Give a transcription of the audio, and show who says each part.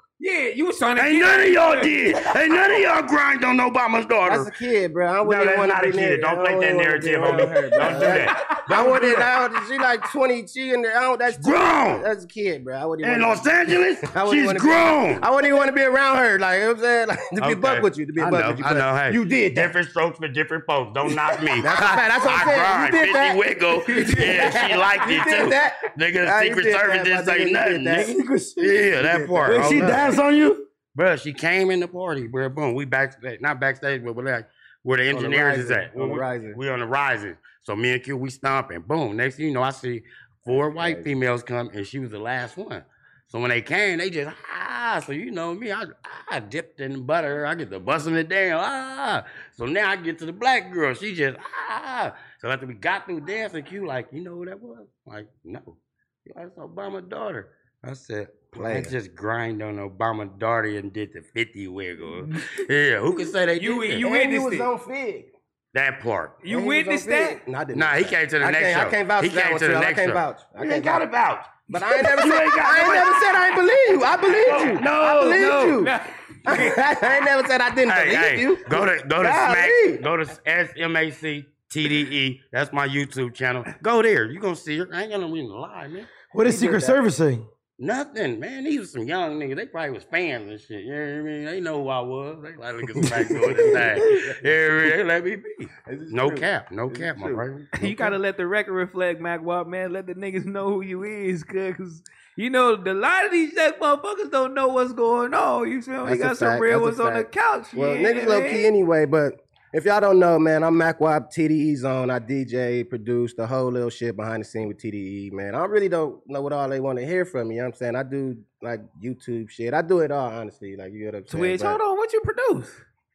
Speaker 1: Yeah, you was trying to
Speaker 2: Ain't
Speaker 1: get
Speaker 2: none of y'all did. Ain't none of y'all grind on Obama's
Speaker 3: That's
Speaker 2: daughter.
Speaker 3: a kid, bro. I
Speaker 2: No,
Speaker 3: wouldn't
Speaker 2: that's
Speaker 3: want
Speaker 2: not
Speaker 3: to Oh,
Speaker 2: a
Speaker 3: be near.
Speaker 2: kid. Don't play that narrative, homie. Don't do that.
Speaker 3: I wouldn't. I would, she like twenty. She in there. I don't. That's
Speaker 2: Grown.
Speaker 3: That's a kid, bro. I wouldn't.
Speaker 2: In
Speaker 3: even wanna-
Speaker 2: Los Angeles,
Speaker 3: I wouldn't
Speaker 2: she's
Speaker 3: wanna be-
Speaker 2: grown.
Speaker 3: I wouldn't even want to be around her. Like you know what I'm saying, like, to be
Speaker 2: Okay.
Speaker 3: buck with you, to be
Speaker 2: I
Speaker 3: buck
Speaker 2: know,
Speaker 3: with you.
Speaker 2: I
Speaker 3: but
Speaker 2: know. Hey,
Speaker 3: you did that.
Speaker 2: different strokes for different folks. Don't knock me.
Speaker 3: That's a fact. That's what I'm
Speaker 2: I
Speaker 3: saying. You did that.
Speaker 2: grind. 50 wiggle. Yeah, she liked
Speaker 3: You
Speaker 2: it
Speaker 3: did
Speaker 2: too.
Speaker 3: that.
Speaker 2: Nigga,
Speaker 3: Ah, you
Speaker 2: Secret
Speaker 3: did that,
Speaker 2: Service
Speaker 3: my
Speaker 2: didn't
Speaker 3: nigga. You
Speaker 2: say
Speaker 3: did
Speaker 2: nothing.
Speaker 3: that.
Speaker 2: nigga.
Speaker 4: Secret
Speaker 2: Yeah, that part.
Speaker 4: Wait,
Speaker 2: Hold
Speaker 4: she
Speaker 2: up.
Speaker 4: dance on you?
Speaker 2: Bruh, she came in the party, bruh. Boom, we backstage, not backstage, but we're like where the
Speaker 3: On the
Speaker 2: engineers is
Speaker 3: riser,
Speaker 2: at.
Speaker 3: on the
Speaker 2: we,
Speaker 3: riser.
Speaker 2: we on the rising. So me and Q, we stomping. Boom. Next thing you know, I see four white
Speaker 3: crazy.
Speaker 2: females come, and she was the last one. So when they came, they just ah. So you know me, I I dipped in butter. I get the busting it down ah. So now I get to the black girl. She just ah. So after we got through dancing, Q like, you know who that was? like, no, Yo, that's Obama's daughter. I said,
Speaker 3: Player.
Speaker 2: I just grind on Obama daughter and did the 50 wiggle. yeah, who can say they
Speaker 1: You- you-
Speaker 2: did that?
Speaker 3: And you
Speaker 1: witnessed
Speaker 3: was
Speaker 1: it.
Speaker 3: on fig.
Speaker 2: that part?
Speaker 1: you
Speaker 3: And he was on
Speaker 1: witnessed that?
Speaker 3: Fig. No, I didn't.
Speaker 2: Nah, he came to the
Speaker 3: I
Speaker 2: next
Speaker 3: can't,
Speaker 2: show.
Speaker 3: I can't vouch
Speaker 2: he
Speaker 3: for that
Speaker 2: came
Speaker 3: one,
Speaker 2: to the
Speaker 3: Trill. I
Speaker 2: next
Speaker 3: can't
Speaker 2: show.
Speaker 3: vouch. I
Speaker 2: You
Speaker 3: can't
Speaker 2: ain't got
Speaker 3: vouch.
Speaker 2: about.
Speaker 3: But I ain't never said.
Speaker 2: ain't got
Speaker 3: I ain't
Speaker 2: nobody-
Speaker 3: never said I ain't believe you. I believe you.
Speaker 2: No,
Speaker 3: I believe
Speaker 2: no.
Speaker 3: you. I ain't never said I didn't
Speaker 2: Hey,
Speaker 3: believe
Speaker 2: hey,
Speaker 3: you.
Speaker 2: go to go to
Speaker 3: Golly.
Speaker 2: smack go to SMAC TDE. E. That's my YouTube channel. Go there. you going to see her. I ain't going to even lie, man.
Speaker 4: What did
Speaker 3: He did
Speaker 4: Secret
Speaker 3: that.
Speaker 4: Service say?
Speaker 2: Nothing, man. These was some young niggas. They probably was fans and shit. You know what I mean? They know who I was. They like, look at somebody doing this thing. Yeah, they let me be. No cap. No
Speaker 3: It's
Speaker 2: cap, my
Speaker 3: true.
Speaker 2: brother. No
Speaker 1: You gotta
Speaker 2: cap.
Speaker 1: let the record reflect, Mac Wop, man. Let the niggas know who you is, cuz. 'cause, You know, the lot of these young motherfuckers don't know what's going on. You feel me?
Speaker 3: That's a
Speaker 1: got some
Speaker 3: fact,
Speaker 1: real ones
Speaker 3: that's a
Speaker 1: on the
Speaker 3: fact.
Speaker 1: couch.
Speaker 3: Well,
Speaker 1: yeah,
Speaker 3: niggas low
Speaker 1: man.
Speaker 3: key anyway, but if y'all don't know, man, I'm Mac Wop, TDE Zone. I DJ, produce the whole little shit behind the scene with TDE, man. I really don't know what all they want to hear from me. You know what I'm saying? I do like YouTube shit. I do it all, honestly. Like, you get what I'm saying?
Speaker 1: Twitch,
Speaker 3: But
Speaker 1: hold on, what you produce?